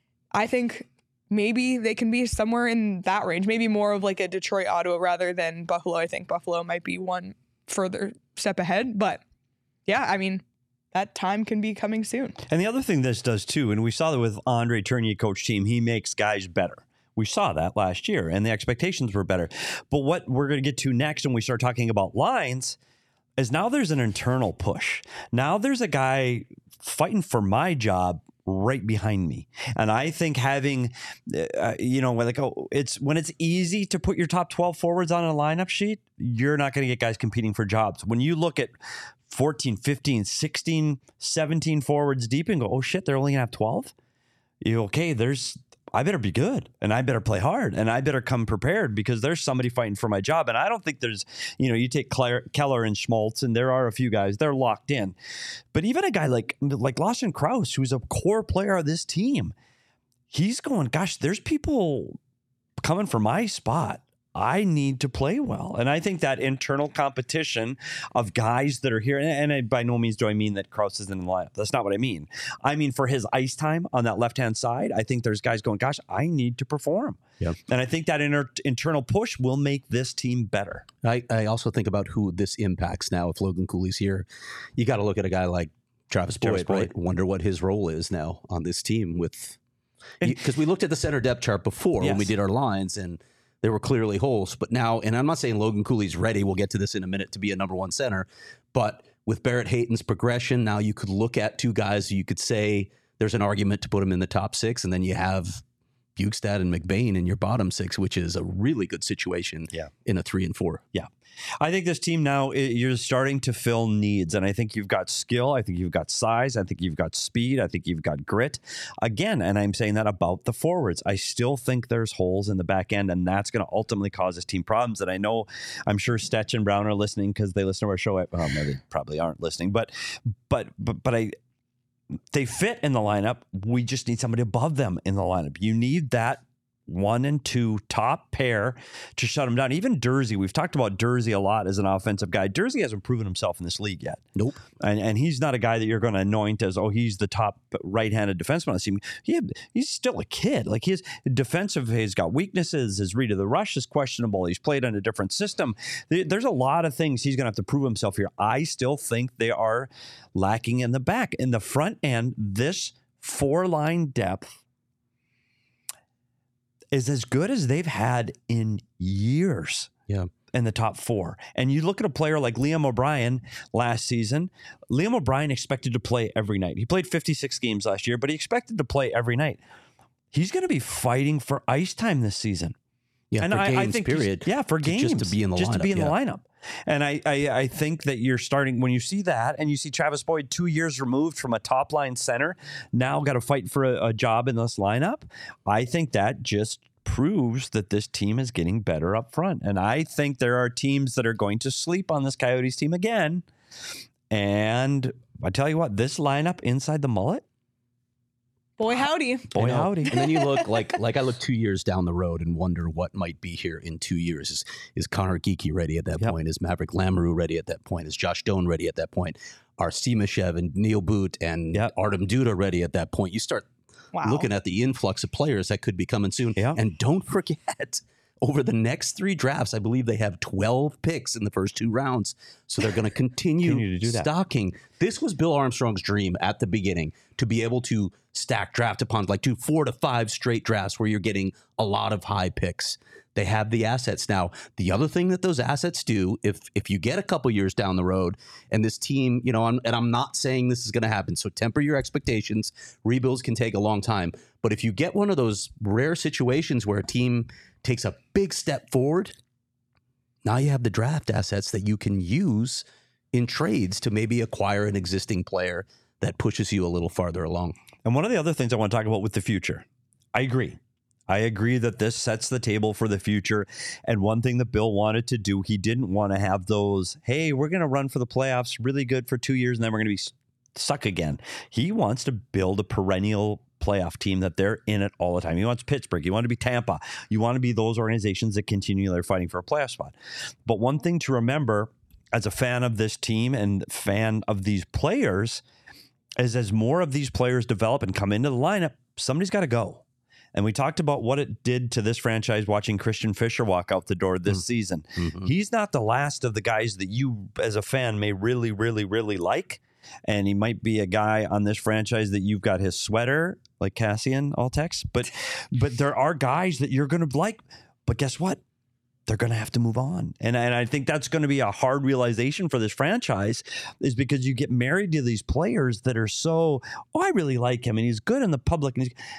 I think maybe they can be somewhere in that range, maybe more of like a Detroit Ottawa rather than Buffalo. I think Buffalo might be one further step ahead, but yeah, I mean, that time can be coming soon. And the other thing this does too, and we saw that with Andre Tourigny coach team, he makes guys better. We saw that last year, and the expectations were better. But what we're going to get to next when we start talking about lines is now there's an internal push. Now there's a guy fighting for my job right behind me. And I think having, uh, you know, like oh, it's when it's easy to put your top 12 forwards on a lineup sheet, you're not going to get guys competing for jobs. When you look at 14, 15, 16, 17 forwards deep and go, oh shit, they're only going to have 12? You okay, there's I better be good and I better play hard and I better come prepared because there's somebody fighting for my job. And I don't think there's, you know, you take Claire, Keller and Schmaltz and there are a few guys, they're locked in. But even a guy like like Lawson Crouse, who's a core player of this team, he's going, gosh, there's people coming for my spot. I need to play well. And I think that internal competition of guys that are here, and, and I, by no means do I mean that Crouse isn't in the lineup. That's not what I mean. I mean, for his ice time on that left hand side, I think there's guys going, gosh, I need to perform. Yep. And I think that inner, internal push will make this team better. I, I also think about who this impacts now. If Logan Cooley's here, you got to look at a guy like Travis Boyd, Travis Boyd. right? Wonder what his role is now on this team with because we looked at the center depth chart before when we did our lines and there were clearly holes. But now, and I'm not saying Logan Cooley's ready. We'll get to this in a minute to be a number one center. But with Barrett Hayton's progression, now you could look at two guys you could say there's an argument to put him in the top six, and then you have Bukestad and McBain in your bottom six, which is a really good situation Yeah. in a three and four. Yeah. I think this team now, you're starting to fill needs. And I think you've got skill. I think you've got size. I think you've got speed. I think you've got grit. Again, and I'm saying that about the forwards. I still think there's holes in the back end, and that's going to ultimately cause this team problems. And I know, I'm sure Stetch and Brown are listening because they listen to our show. Well, no, they probably aren't listening, but, but, but, but I, they fit in the lineup. We just need somebody above them in the lineup. You need that one and two top pair to shut them down. Even Durzi, we've talked about Durzi a lot as an offensive guy. Durzi hasn't proven himself in this league yet. Nope. And, and he's not a guy that you're going to anoint as, oh, he's the top right-handed defenseman on the team. He, he's still a kid. Like his defensive, he's got weaknesses. His read of the rush is questionable. He's played in a different system. There's a lot of things he's going to have to prove himself here. I still think they are lacking in the back. In the front end, this four-line depth is as good as they've had in years. Yeah. In the top four. And you look at a player like Liam O'Brien last season. Liam O'Brien expected to play every night. He played 56 games last year, but he expected to play every night. He's going to be fighting for ice time this season. Yeah, and for I, games, I think period. Yeah, for games. just to be in the just to be in yeah. the lineup. And I, I, I think that you're starting when you see that, and you see Travis Boyd two years removed from a top line center, now got to fight for a, a job in this lineup. I think that just proves that this team is getting better up front. And I think there are teams that are going to sleep on this Coyotes team again. And I tell you what, this lineup inside the mullet, Boy, uh, howdy. boy I know. howdy. And then you look like like I look two years down the road and wonder what might be here in two years. Is is Conor Geekie ready at that Yep. point? Is Maverick Lamoureux ready at that point? Is Josh Doan ready at that point? Are Simashev and Neil Boot and Yep. Artem Duda ready at that point? You start Wow. looking at the influx of players that could be coming soon. Yeah. And don't forget, over the next three drafts, I believe they have 12 picks in the first two rounds. So they're going to continue, Continue to stocking. This was Bill Armstrong's dream at the beginning to be able to stack draft upon like two, four to five straight drafts where you're getting a lot of high picks. They have the assets now. The other thing that those assets do, if if you get a couple years down the road, and this team, you know, I'm, and I'm not saying this is going to happen, so temper your expectations. Rebuilds can take a long time, but if you get one of those rare situations where a team takes a big step forward, now you have the draft assets that you can use in trades to maybe acquire an existing player that pushes you a little farther along. And one of the other things I want to talk about with the future, I agree. I agree that this sets the table for the future. And one thing that Bill wanted to do, he didn't want to have those, hey, we're going to run for the playoffs really good for two years and then we're going to be suck again. He wants to build a perennial playoff team that they're in it all the time. He wants Pittsburgh. You want to be Tampa. You want to be those organizations that continually are fighting for a playoff spot. But one thing to remember as a fan of this team and fan of these players is as more of these players develop and come into the lineup, somebody's got to go. And we talked about what it did to this franchise watching Christian Fischer walk out the door this mm-hmm. season. Mm-hmm. He's not the last of the guys that you, as a fan, may really, really, really like. And he might be a guy on this franchise that you've got his sweater, like Cassian Altex. But but there are guys that you're gonna like. But guess what? They're gonna have to move on. And, and I think that's gonna be a hard realization for this franchise, is because you get married to these players that are so, oh, I really like him and he's good in the public and he's